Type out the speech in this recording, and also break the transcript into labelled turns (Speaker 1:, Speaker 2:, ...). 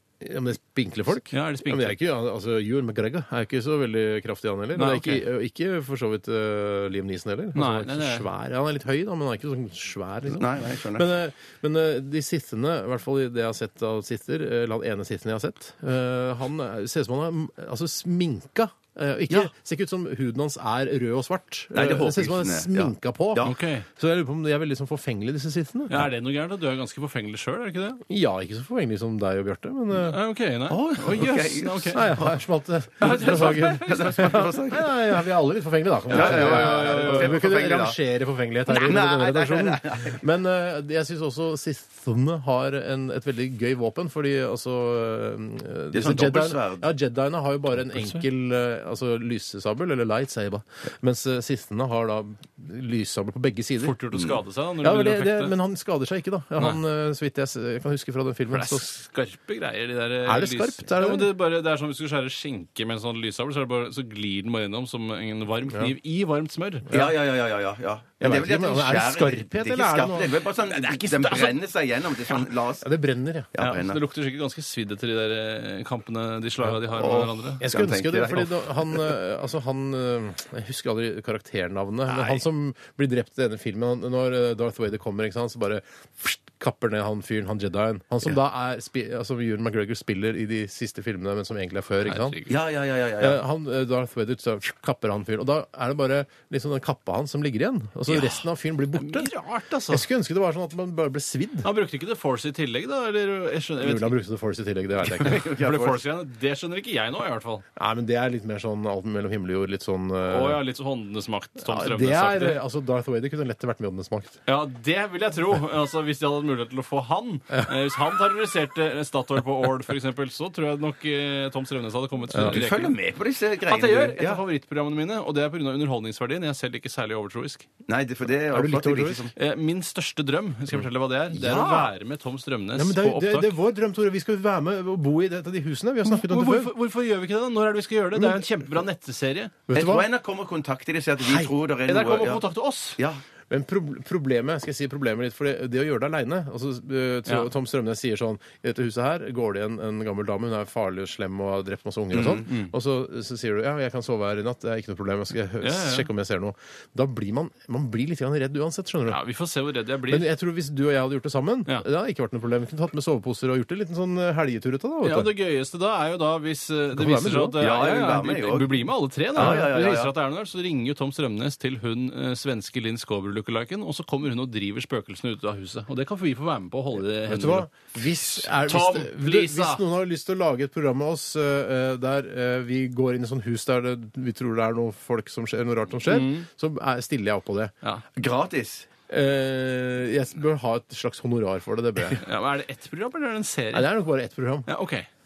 Speaker 1: Ja, men det er spinkle folk?
Speaker 2: Ja, er det
Speaker 1: Ja,
Speaker 2: spinkle?
Speaker 1: men jeg er ikke, ja, altså, Ewan McGregor er ikke så veldig kraftig, han heller.
Speaker 2: Nei,
Speaker 1: han er ikke, ikke for så vidt eh, Liam Neeson heller. Altså,
Speaker 2: Nei,
Speaker 1: han, er ikke så
Speaker 2: nei, nei.
Speaker 1: svær. han er litt høy, da, men han er ikke sånn svær, liksom.
Speaker 3: Nei, nei, jeg skjønner.
Speaker 1: Men, eh, men eh, de sittende, i hvert fall i det jeg har sett av sitter, eh, eller han ene sittende jeg har sett, eh, han er- ser ut som han er mm, altså, sminka. Eh, Ikke,
Speaker 2: Ja.
Speaker 1: Ser ikke ut som huden hans er rød og svart.
Speaker 3: Nei, det
Speaker 1: Eh,
Speaker 3: håper
Speaker 1: ser ut som han er
Speaker 3: jeg ikke, ja.
Speaker 1: sminka på.
Speaker 3: Ja.
Speaker 2: Ok.
Speaker 1: Så jeg lurer på om de er veldig sånn forfengelige, disse sittende.
Speaker 2: Ja, er det noe gærent? da? Du er ganske forfengelig sjøl, er du ikke det?
Speaker 1: Ja, ikke så forfengelig som deg og Bjarte, men eh,
Speaker 2: Eh, OK, nei. Å,
Speaker 3: ok,
Speaker 2: jøss. Nei,
Speaker 3: jøss.
Speaker 2: ok.
Speaker 1: Nei, jeg har smalt det.
Speaker 2: det
Speaker 1: Fra
Speaker 2: er
Speaker 1: saken.
Speaker 3: Ja, det er smart å si.
Speaker 1: Nei, nei, nei, vi er alle litt forfengelige, da. kan man
Speaker 3: Ja, ja,
Speaker 1: si.
Speaker 3: ja, ja, ja, ja.
Speaker 1: Vi bør
Speaker 3: Forfengelige,
Speaker 1: ikke
Speaker 3: da.
Speaker 1: rangere forfengelighet her i
Speaker 3: Nei,
Speaker 1: denne
Speaker 3: nei, nei, nei,
Speaker 1: redaksjonen. Men eh, jeg syns også Sithene har en, et veldig gøy våpen, fordi altså eh,
Speaker 3: Det er
Speaker 1: disse
Speaker 3: sånn dobbeltsverd.
Speaker 1: ja, Jediene har jo bare en enkel eh, altså, lysesabel, eller lightsaber, mens eh, Sithene har da lyssabel på begge sider.
Speaker 2: Fort gjort å skade seg da, når
Speaker 1: Ja,
Speaker 2: du
Speaker 1: men, det,
Speaker 2: begynner å
Speaker 1: det,
Speaker 2: fekte.
Speaker 1: men han skader seg ikke, da. Ja, Han, eh, så vidt jeg, s- jeg kan huske fra den filmen.
Speaker 2: det er
Speaker 1: så-
Speaker 2: skarpe greier, de der eh,
Speaker 1: Er det skarpt? Er det
Speaker 2: ja, men
Speaker 1: det?
Speaker 2: det, er bare, det er som hvis du skulle skjære skinke med en sånn lyssabel, så, er det bare, så glir den bare gjennom som en varm kniv i varmt smør.
Speaker 3: Ja, ja, ja. ja, ja, ja. ja.
Speaker 1: Jeg
Speaker 3: Men
Speaker 1: vet ikke,
Speaker 3: det
Speaker 1: men er det
Speaker 3: skjærer-
Speaker 1: skarphet,
Speaker 3: det er ikke
Speaker 1: eller er det
Speaker 3: skarpt,
Speaker 1: noe-
Speaker 3: det er bare sånn, Den brenner seg gjennom. Det er sånn, la oss
Speaker 1: Ja, det brenner, ja.
Speaker 3: ja,
Speaker 2: Ja, så
Speaker 3: brenner.
Speaker 2: det lukter sikkert ganske svidd etter de der eh, kampene, de slaga de har med
Speaker 3: Åh.
Speaker 2: hverandre.
Speaker 1: Jeg skulle
Speaker 3: Kan
Speaker 1: ønske
Speaker 3: tenke
Speaker 1: det,
Speaker 3: deg.
Speaker 1: fordi da, han, eh, altså han eh, Jeg husker aldri karakternavnet. Men han som blir drept i denne filmen han- Når eh, Darth Vader kommer, ikke sant, så bare fst, kapper ned han fyren, han jedien. Han som da er spi- altså, Ewan McGregor spiller i de siste filmene, men som egentlig er før. ikke sant?
Speaker 2: Herregud.
Speaker 3: Ja, ja, ja, ja, ja, ja.
Speaker 1: Eh, Han, eh, Darth Vader så fst, kapper han fyren. Og da er det bare liksom den kappa hans som ligger igjen. Og så resten av fyren blir borte.
Speaker 2: Mye rart, altså.
Speaker 1: Jeg skulle ønske det var sånn at man bare ble svidd.
Speaker 2: Han brukte ikke The Force i tillegg, da? Eller, jeg skjønner, jeg
Speaker 1: Mulig
Speaker 2: vet
Speaker 1: han
Speaker 2: ikke.
Speaker 1: brukte The Force i tillegg, det vet jeg ikke.
Speaker 2: For The Force-greiene, det skjønner ikke jeg nå, i hvert fall.
Speaker 1: Nei, men det er litt mer sånn alt mellom himmel og jord. Litt sånn eh,
Speaker 2: Å ja, litt sånn Håndenes makt, Tom
Speaker 1: Ja, det er,
Speaker 2: Strømnes-aktig.
Speaker 1: altså Darth Vader kunne lett vært med i Åndenes makt.
Speaker 2: Ja, det vil jeg tro. Altså, Hvis de hadde hatt mulighet til å få han. Eh, Hvis han terroriserte Statoil på Ål, f.eks., så tror jeg nok eh, Tom Strømnes hadde kommet
Speaker 3: Du
Speaker 2: ja.
Speaker 3: følger med på disse greiene.
Speaker 2: At jeg gjør
Speaker 3: du.
Speaker 2: et av favorittprogrammene mine, og det er pga. underholdningsverdien. Jeg er selv ikke særlig overtroisk.
Speaker 3: Nei, det, for det er,
Speaker 1: du litt
Speaker 3: oppfattet jeg
Speaker 1: overtroisk?
Speaker 3: som-
Speaker 2: Eh, Min største drøm skal jeg fortelle hva det er, det er å
Speaker 3: Ja!
Speaker 2: være med Tom Strømnes
Speaker 1: Nei, men det,
Speaker 2: på
Speaker 1: er, det,
Speaker 2: opptak.
Speaker 1: det er vår drøm, Tore. Vi skal være med og bo i et av de husene. Vi har snakket om
Speaker 2: Men
Speaker 1: det før.
Speaker 2: hvorfor, hvorfor gjør vi ikke det? da? Når er det vi skal gjøre det? Det er jo en kjempebra nettserie.
Speaker 1: Vet
Speaker 3: Jeg
Speaker 1: du
Speaker 3: tror
Speaker 1: hva?
Speaker 3: NRK må kontakte dem og si at vi tror det er
Speaker 2: NRK
Speaker 3: noe
Speaker 2: må
Speaker 3: ja.
Speaker 2: kontakte oss!
Speaker 3: Ja.
Speaker 1: Men prob- problemet skal jeg si problemet litt, for det, det å gjøre det aleine altså, eh, Tro-
Speaker 2: Ja.
Speaker 1: Tom Strømnes sier sånn I dette huset her går det igjen en gammel dame. Hun er farlig og slem og har drept masse unger og
Speaker 2: Mm,
Speaker 1: sånn. Og så, så sier du ja, jeg kan sove her i natt. Det er ikke noe problem. Jeg skal hø-
Speaker 2: Ja, ja.
Speaker 1: sjekke om jeg ser noe. Da blir man, man blir litt grann redd uansett, skjønner du.
Speaker 2: Ja, Vi får se hvor redd
Speaker 1: Men
Speaker 2: jeg blir.
Speaker 1: jeg tror hvis du og jeg hadde gjort det sammen,
Speaker 2: Ja.
Speaker 1: det hadde ikke vært noe problem. Vi kunne tatt med soveposer og gjort en liten sånn eh, helgetur ut av det. vet
Speaker 2: Ja,
Speaker 1: du.
Speaker 2: Det gøyeste da er jo da hvis eh, det
Speaker 1: du være med,
Speaker 2: viser seg at
Speaker 3: du også? Ja, jeg vil være med, jeg
Speaker 2: du,
Speaker 3: også.
Speaker 2: du blir med alle tre, da.
Speaker 3: Ja, ja, ja,
Speaker 2: Det
Speaker 3: ja,
Speaker 2: viser
Speaker 3: ja.
Speaker 2: at det er noe der, Så ringer jo Tom Strømnes til hun eh, svenske Linn Skåber lookaliken, og så kommer hun og driver spøkelsene ut av huset. Og det kan vi få være med på å holde i
Speaker 1: Vet du hva?
Speaker 2: hendene.
Speaker 1: Hvis, er,
Speaker 2: Tom,
Speaker 1: hvis,
Speaker 2: Lisa!
Speaker 1: hvis noen har lyst til å lage et program med oss eh, der eh, vi går inn i sånn hus der det, vi tror det er noe folk som skjer, noe rart som skjer,
Speaker 2: Mm.
Speaker 1: så er, stiller jeg opp på det.
Speaker 2: Ja.
Speaker 3: Gratis.
Speaker 1: Eh, jeg bør ha et slags honorar for det. Det bør jeg.
Speaker 2: Ja, men er det ett program, eller er det en
Speaker 1: Nei,
Speaker 2: serie?
Speaker 1: det er nok bare ett program.
Speaker 2: Ja, ok.